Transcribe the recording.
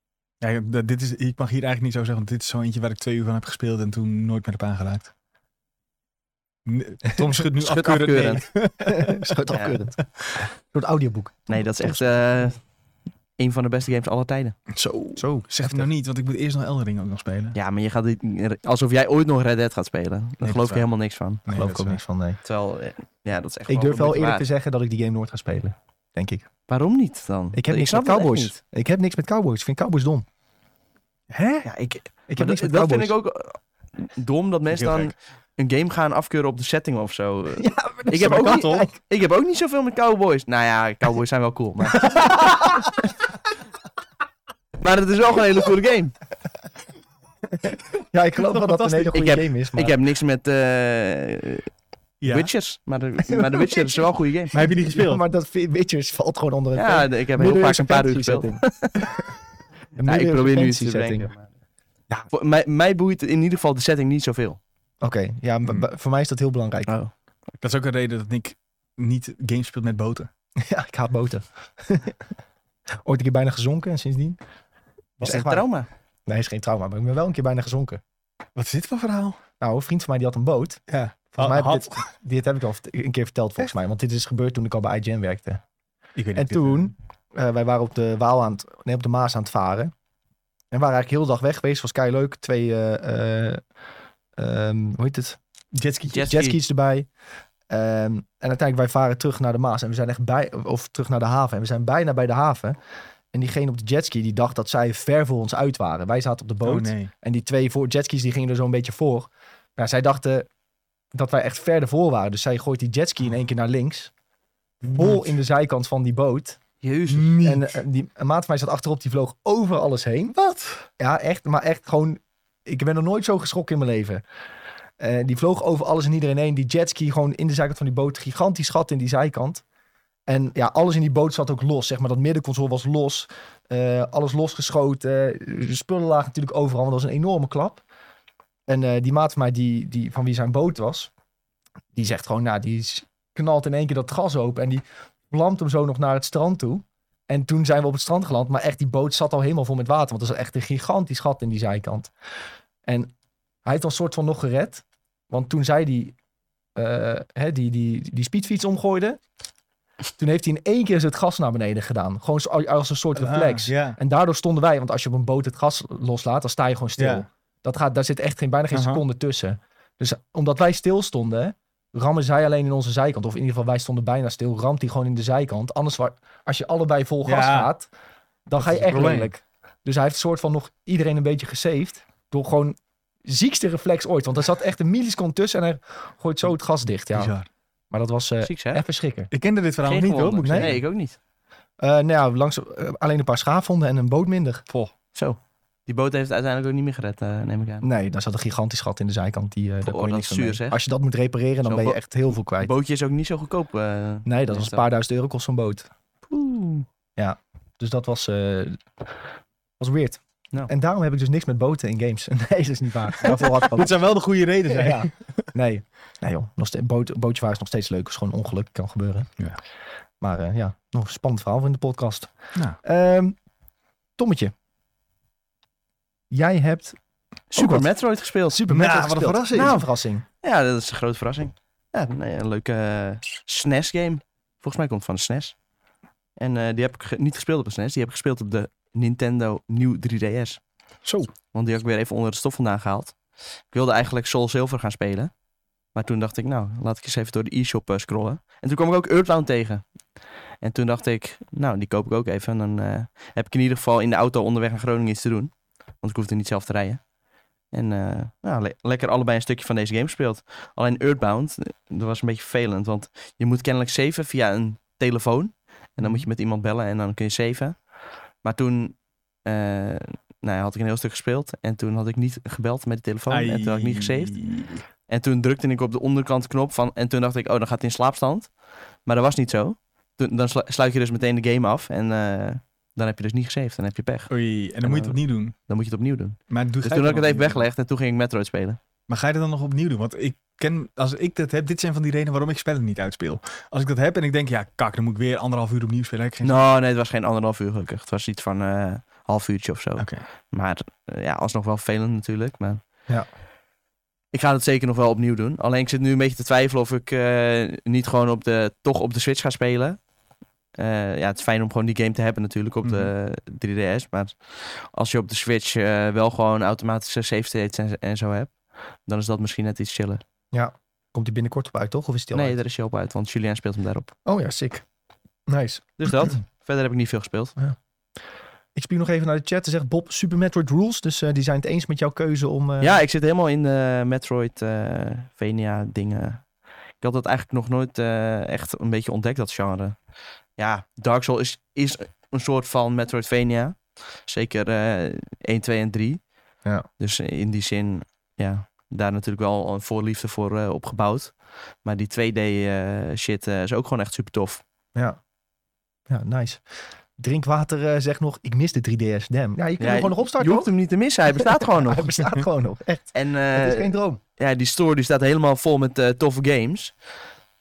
Ja, d- dit is, ik mag hier eigenlijk niet zo zeggen, want dit is zo eentje waar ik twee uur van heb gespeeld en toen nooit meer heb aangeraakt. N- Tom schudt nu Schudt afkeurend. nee. afkeurend. Schut Ja. afkeurend. Een soort audioboek. Nee, dat is echt eh, een van de beste games aller tijden. Zo, Zo. zeg het nou niet, want ik moet eerst nog Eldering ook nog spelen. Ja, maar je gaat dit, alsof jij ooit nog Red Dead gaat spelen. Daar dat is geloof ik waar. helemaal niks van. Nee, geloof dat ik is ook waar. niks van, nee. Terwijl, eh, ja, dat is echt Ik durf wel moeite eerlijk te waard. zeggen dat ik die game nooit ga spelen. Denk ik. Waarom niet dan? Ik heb niks snap met het echt Cowboys. niet. Ik heb niks met Cowboys. Ik vind Cowboys dom. Hè? Ja, ik, Ik maar heb dat, niks met dat vind Cowboys. ik ook eh, dom dat mensen Heel dan een game gaan afkeuren op de setting of zo. Eh, Ja, maar dat ik, is heb toch ook kan niet, toch? ik heb ook niet zoveel met Cowboys. Nou ja, Cowboys zijn wel cool. Maar, maar het is wel gewoon een hele coole game. Ja, ik geloof wel dat het een hele goede Ik heb- game is. Maar... Ik heb niks met eh Ja. Witchers. Maar de, maar de Witcher is wel een goede game. Maar heb je die gespeeld? Ja, maar dat Witchers valt gewoon onder het Ja, de- ik heb heel vaak een paar uur gespeeld. Nou, ik probeer nu iets te setting. bedenken. Ja, voor- mij, mij boeit in ieder geval de setting niet zoveel. Oké, ja, b- Hmm. b- voor mij is dat heel belangrijk. Oh. Dat is ook een reden dat ik niet games speelt met boten. Ja, ik haat boten. Ooit een keer bijna gezonken en sindsdien? Was echt het een waar. trauma? Nee, is geen trauma, maar ik ben wel een keer bijna gezonken. Wat is dit voor verhaal? Nou, een vriend van mij die had een boot. Ja. Volgens mij heb ik dit, dit heb ik al een keer verteld volgens mij, want dit is gebeurd toen ik al bij IGN werkte. Ik weet En niet, dit, Oh, toen, eh, wij waren op de, Waal aan het, nee, op de Maas aan het varen. En waren eigenlijk heel de dag weg geweest. Was kei leuk. Twee, eh, eh, ehm, hoe heet het? eh, Jetski. Jet- Jetski. Jetskis erbij. Ehm, en uiteindelijk, wij varen terug naar de Maas. En we zijn echt bij, of terug naar de haven. En we zijn bijna bij de haven. En diegene op de jetski, die dacht dat zij ver voor ons uit waren. Wij zaten op de boot. Oh nee. En die twee voor, jetskis, die gingen er zo'n beetje voor. Maar zij dachten, dat wij echt verder voor waren. Dus zij gooit die jetski in één keer naar links. Vol in de zijkant van die boot. Jezus. Niet. En eh, die, een maat van mij zat achterop, die vloog over alles heen. Wat? Ja, echt. Maar echt gewoon... Ik ben nog nooit zo geschrokken in mijn leven. Eh, die vloog over alles en iedereen heen. Die jetski gewoon in de zijkant van die boot. Gigantisch gat in die zijkant. En ja, alles in die boot zat ook los. Zeg maar, dat middenconsole was los. Eh, alles losgeschoten. Eh, Spullen lagen natuurlijk overal, want dat was een enorme klap. En eh, die maat van mij, die, die, van wie zijn boot was... Die zegt gewoon, nou, die s- knalt in één keer dat gas open. En die vlamt hem zo nog naar het strand toe. En toen zijn we op het strand geland. Maar echt, die boot zat al helemaal vol met water. Want er zat echt een gigantisch gat in die zijkant. En hij heeft ons soort van nog gered. Want toen zij die, eh, hè, die, die, die speedfiets omgooide... Toen heeft hij in één keer het gas naar beneden gedaan. Gewoon zo- als een soort reflex. Ah, ja. En daardoor stonden wij, want als je op een boot het gas loslaat, dan sta je gewoon stil. Ja. Dat gaat, daar zit echt geen, bijna geen Aha. seconde tussen. Dus omdat wij stil stonden, rammen zij alleen in onze zijkant. Of in ieder geval, wij stonden bijna stil, ramt hij gewoon in de zijkant. Anders, wa- als je allebei vol gas Ja. gaat, dan ga je is het echt probleem. lelijk. Dus hij heeft soort van nog iedereen een beetje gesaved. Door gewoon ziekste reflex ooit. Want er zat echt een milliseconde tussen en hij gooit zo het gas dicht. Ja. Bizar. Maar dat was eh Ziek hè? even schrikken. Ik kende dit verhaal Geen niet hoor, gewonden. moet ik nee, zeggen. ik ook niet. Eh, nou ja, langs, eh, alleen een paar schaafhonden en een boot minder. Zo. Die boot heeft het uiteindelijk ook niet meer gered, eh, neem ik aan. Nee, daar zat een gigantisch gat in de zijkant. Die, eh daar kon je dat niks is van zuur, mee. zeg. Als je dat moet repareren, dan Zo'n ben je bo- echt heel veel Het kwijt. bootje is ook niet zo goedkoop. eh. Nee, dat is was een dat- paar duizend euro kost zo'n boot. Oeh. Dus dat was, eh, was weird. Nou. En daarom heb ik dus niks met boten in games. Nee, dat is niet waar. Daarvoor had ik Het wat. zou wel de goede reden zijn. Ja. Nee. nee, joh. Nog steeds, boot, bootje varen is nog steeds leuk. Het is gewoon een ongeluk. Kan gebeuren. Ja. Maar eh, ja, nog een spannend verhaal voor in de podcast. Nou. Ehm, Tommetje. Jij hebt Super wat. Metroid gespeeld. Super Nou, Metroid wat een gespeeld. verrassing. Nou, een verrassing. Ja, dat is een grote verrassing. Ja, nee, een leuke eh, SNES-game. Volgens mij komt het van de SNES. En eh, die heb ik ge- niet gespeeld op de SNES. Die heb ik gespeeld op de Nintendo New 3DS. Zo. Want die heb ik weer even onder de stof vandaan gehaald. Ik wilde eigenlijk Soul Silver gaan spelen. Maar toen dacht ik, nou, laat ik eens even door de e-shop eh, scrollen. En toen kwam ik ook Earthbound tegen. En toen dacht ik, nou, die koop ik ook even. En dan eh, heb ik in ieder geval in de auto onderweg naar Groningen iets te doen. Want ik hoefde niet zelf te rijden. En eh, nou, le- lekker allebei een stukje van deze game gespeeld. Alleen Earthbound, eh, dat was een beetje vervelend. Want je moet kennelijk saven via een telefoon. En dan moet je met iemand bellen en dan kun je saven. Maar toen eh, nou, ja, had ik een heel stuk gespeeld. En toen had ik niet gebeld met de telefoon. En toen had eh, ik niet gesaved. En toen drukte ik op de onderkant knop van. En toen dacht ik, oh, dan gaat hij in slaapstand. Maar dat was niet zo. Toen, dan slu- sluit je dus meteen de game af. En eh, dan heb je dus niet gesaved. Dan heb je pech. Oei, en dan moet je het opnieuw doen. Dan moet je het opnieuw doen. Maar doe, Dus ga toen je het dan had ik het even opnieuw doen? weggelegd en toen ging ik Metroid spelen. Maar ga je dat dan nog opnieuw doen? Want ik ken, als ik dat heb, dit zijn van die redenen waarom ik spellen niet uitspeel. Als ik dat heb en ik denk, ja kak, dan moet ik weer anderhalf uur opnieuw spelen. Heb ik geen Nou, nee, het was geen anderhalf uur gelukkig. Het was iets van eh half uurtje of zo. zin. Oké. Maar eh, ja, alsnog wel vervelend natuurlijk. Maar Ja. Ik ga het zeker nog wel opnieuw doen. Alleen ik zit nu een beetje te twijfelen of ik eh, niet gewoon op de, toch op de Switch ga spelen. Eh, ja, het is fijn om gewoon die game te hebben natuurlijk op de 3DS. Maar als je op de Switch eh, wel gewoon automatische save states en, en zo hebt, dan is dat misschien net iets chiller. Komt die binnenkort op uit, toch? Of is die al nee, uit? daar is je op uit, want Julian speelt hem daarop. Oh ja, sick. Nice. Dus dat. Verder heb ik niet veel gespeeld. Ik spiel nog even naar de chat. Er zegt Bob Super Metroid Rules. Dus eh, die zijn het eens met jouw keuze om. eh, Ja, ik zit helemaal in eh, de Metroidvania dingen. Ik had dat eigenlijk nog nooit eh, echt een beetje ontdekt, dat genre. Ja, Dark Souls is, is een soort van Metroidvania. Zeker eh 1, 2 en 3. Ja. Dus in die zin, ja, daar natuurlijk wel een voorliefde voor eh, opgebouwd. Maar die 2D eh, shit eh, is ook gewoon echt super tof. ja. Ja, nice. Drinkwater eh, zegt nog: Ik mis de 3DS. Damn. Ja, je kunt hem Ja, gewoon nog Je opstarten. hoeft hoor. hem niet te missen, hij bestaat gewoon nog. Hij bestaat gewoon nog. Echt. En het is eh, geen droom. ja, die store die staat helemaal vol met eh, toffe games.